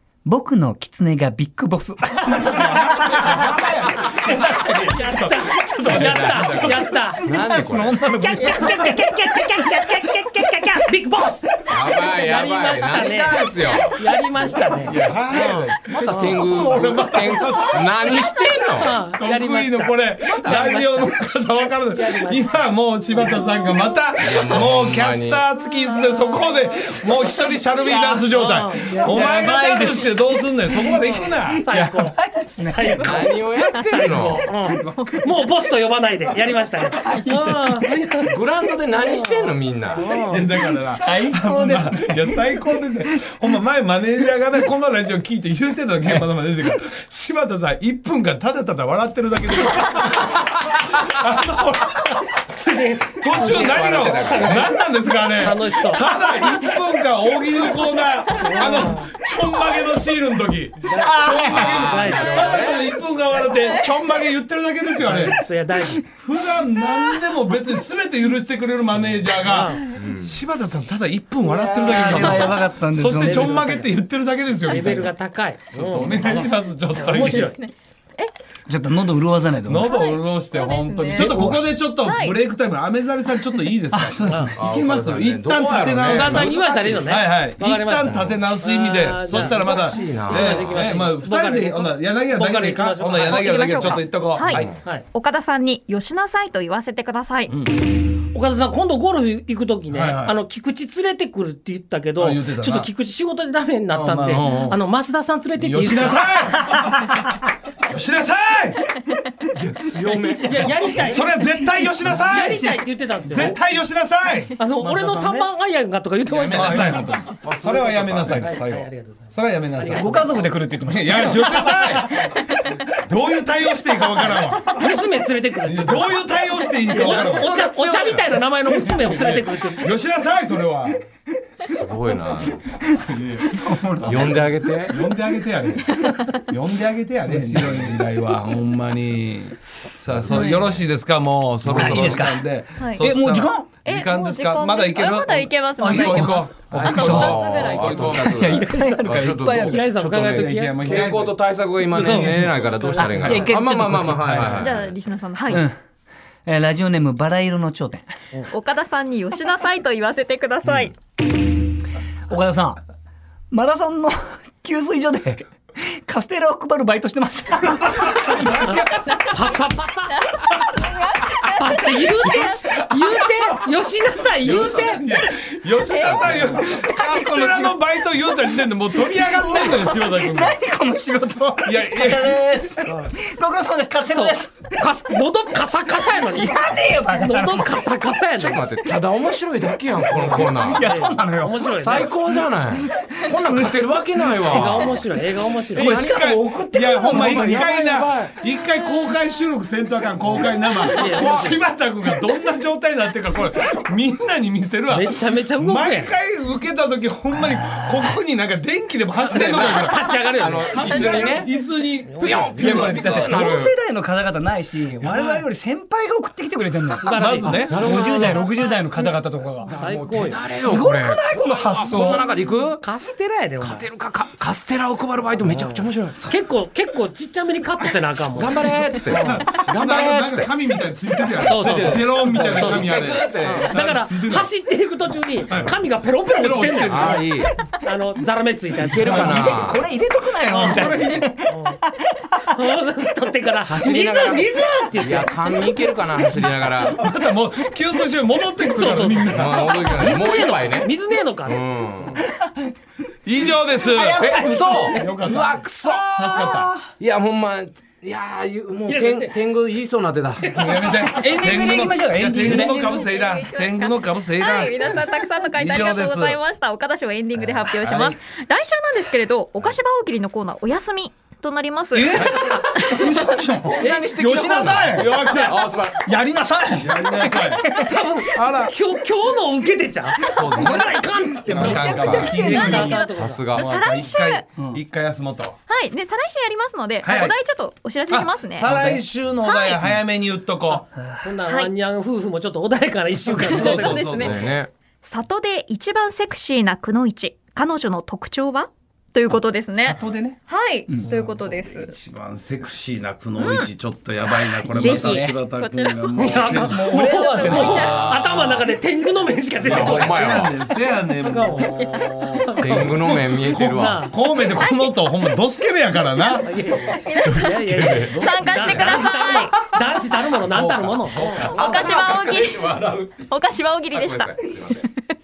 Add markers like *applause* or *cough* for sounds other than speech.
僕の狐がビッグボ *laughs* スやったやったやったキャッキャッキャッキャッキャッキャッキャッキャッキャッキャッキャッキャッキャッなんでこれ。やキャッビッグボスばい、やばい。やりましたねなんですよ。やりましたね。また天狗。天狗。何してんの。やりまし得意のた。これラジオの方わかる今もう柴田さんがまたもうキャスター付き椅子でそこでもう一人シャルビーダンス状態お前がダンスしてどうすんねんそこまで行くな最高。最高。何をやってんうの。んもうボスと呼ばないでやりま *laughs* したね。うんグラウンドで何してんの、みんな。だからな最高ですいや最高ですねほんま前マネージャーがねこのラジオ聞いて言うてたの現場のマネージャーが柴田さん1分間ただただ笑ってるだけであの途中何が何なんですかあれ楽しそうただ1分間大喜利のコーナーあのちょんまげのシールの時ちょんま大げ丈のただただ1分間笑ってちょんまげ言ってるだけですよあれ夫。いや大丈夫です。普段何でも別に全て許してくれるマネージャーが、柴田さんただ1分笑ってるだけあれはやばかかったんですそよしてちょんまげって言ってるだけですよレみたベいルなが高い。うんお願いしますちょっと面白い。ちょっと喉潤わさないと喉を潤して本当に、ちょっとここでちょっとブレイクタイム雨ざりさんちょっといいですかいけますよ一旦立て直どうやおろうね母さんに言わしたらいいのね。はいはい、一わかりました旦立て直す意味あーじゃであそしたらまだしいなええええまあ、僕2から人でほな柳原だけでい僕から行いかきましょうほな柳原だけでちょっと言っとこうはいはい。岡田さんによしなさいと言わせてください。岡田さん、今度ゴルフ行くときね、はいはいあの、菊池連れてくるって言ったけど、あちょ言ってたっなと菊池仕事でダメになったんで、あまあうんうんあの、増田さん連れてっていいです吉田かさん *laughs* 吉田さんいや強めいや、やりたい。それは絶対吉田さんやりたいって言ってたんですよ絶。対吉田さんやあの、俺の3番アイアンがとか言ってまめしたなね。さい本当にそれはやめなさいですはい最はいありが後とうございますそれはやめなさいご家族で来るって言ってましたいや吉田さんどういう対応していいかわからんわ娘連れてくるって。どういう対応していいかわからんわお茶、お茶みたいな名前の娘を連れてくるって。吉田さんそれはすごいな。呼んであげて。呼んであげてやれ呼んであげてやれ白い時代はほんまにさあそよろしいですかもうそろそろ時間ではいそしたらえもう時間え時間ですもう時か間まだいけるあまだいけますあ行こう行こうあと二つぐらいあと二つぐらい。ちょっとどう平井さん伺いときいやいやや。もう健康と対策が今ね、寝れないからどうしたらいいんかじゃあ一な。回あ、まあまあまあまあ、はいはいじはゃあリスナーさんのはい、うんえーラジオネームバラ色の *laughs* 頂点岡田さんによしなさいと言わせてください。岡田さんマラソンの *laughs* 給水所でカステラを配るバイトして *laughs* ますパサパサ。パって言うて、言うて、しなさい言うて吉田さんよ、カステラのバイト言うた時点でもう飛び上がってんのよ、柴田君が。何この仕事いや、いやですご苦労様ですカステそラうですかす喉カサカサやのにやねえよバカな喉カサカサやちょっとのに待って、ただ面白いだけやん、このコーナいー。やそうなのよ面白いね最高じゃ *laughs* ない。こんなん勝てるわけない映画面わ。白い映画面白いこれしかも送っていやほんま一やばい回やばな一回公開収録せんとあかん公開や生柴田君がどんな状態になってるかこれみんなに見せるわめちゃめちゃ動くや毎ん回受けた時ほんまにここになんか電気でも走ってんのかから立ち上がるよあの、ね椅子にね。椅子にピヨンピヨンピヨンってな同る世。代の方々ないし我々より先輩が送ってきてくれてるんだ晴らしいまずね50代60代の方々とかが最高や誰よすごこくれないこの発こんな想中で行くカステラやでお前勝てるかかカステラを配るバイトめちゃくちゃ面白い。結構結構ちっちゃめにカットせなあかんもん頑張れーっ *laughs* つって。頑張れなーんっかなつってんか。紙みたいについてるやんそうそうそうペロンみたいな紙あれそうそうだからついてる走っていく途中に髪がペロンペロン落ちてんねんあああ、いい。いのザラメつい *laughs* たやつけるかなこれ入れとくなよみたいな取ってから走水り水なっがらて言っいや、勘にいけるかな、走りながら。もう、あなたもう給水中に戻ってくるからみんな驚きないもう一杯てね。水ねえのかっつっうてん。以上ですえ、嘘よかったうわ、くそ助かいや、ほんま、いやー、ゆもう、いや天天狗言いそうになってた。ったやめてエンディングでいきましょうエンディングの株せいらん天狗の株せいらはんい、皆さんたくさんの回答ありがとうございました。岡田賞エンディングで発表します。はい来週なんですけれど、お菓子場大喜利のコーナーお休みとなります。よっしゃあ、素晴ら吉田さんしい。やりなさいやりなさいあ今ら日今日の受けてちゃうこれはいかんっつってめめちちゃゃくちゃ来てるなんですけどさすが。再来週一回一回休もうとはい、で再来週やりますので、はいお題ちょっとお知らせしますね。再来週のお題はい早めに言っとこうこんなんワンニャン夫婦もちょっと穏やかな一週間過ごせそうるですねね。里で一番セクシーなくのいち、彼女の特徴はということですね。でねはい、ということです。一番セクシーなくの位置ちょっとやばいなこれぜまひた柴田君がもう *laughs* もうもうせな頭の中で天狗の面しか出てこほんないませやや。ねんせやねんもう天狗の面見えてるわ。孔明でこの音ほんまドスケベやからなないやいやいや参加してください。男子たるものなんたるものお菓子場大喜利、笑う。お菓子場大喜利でした。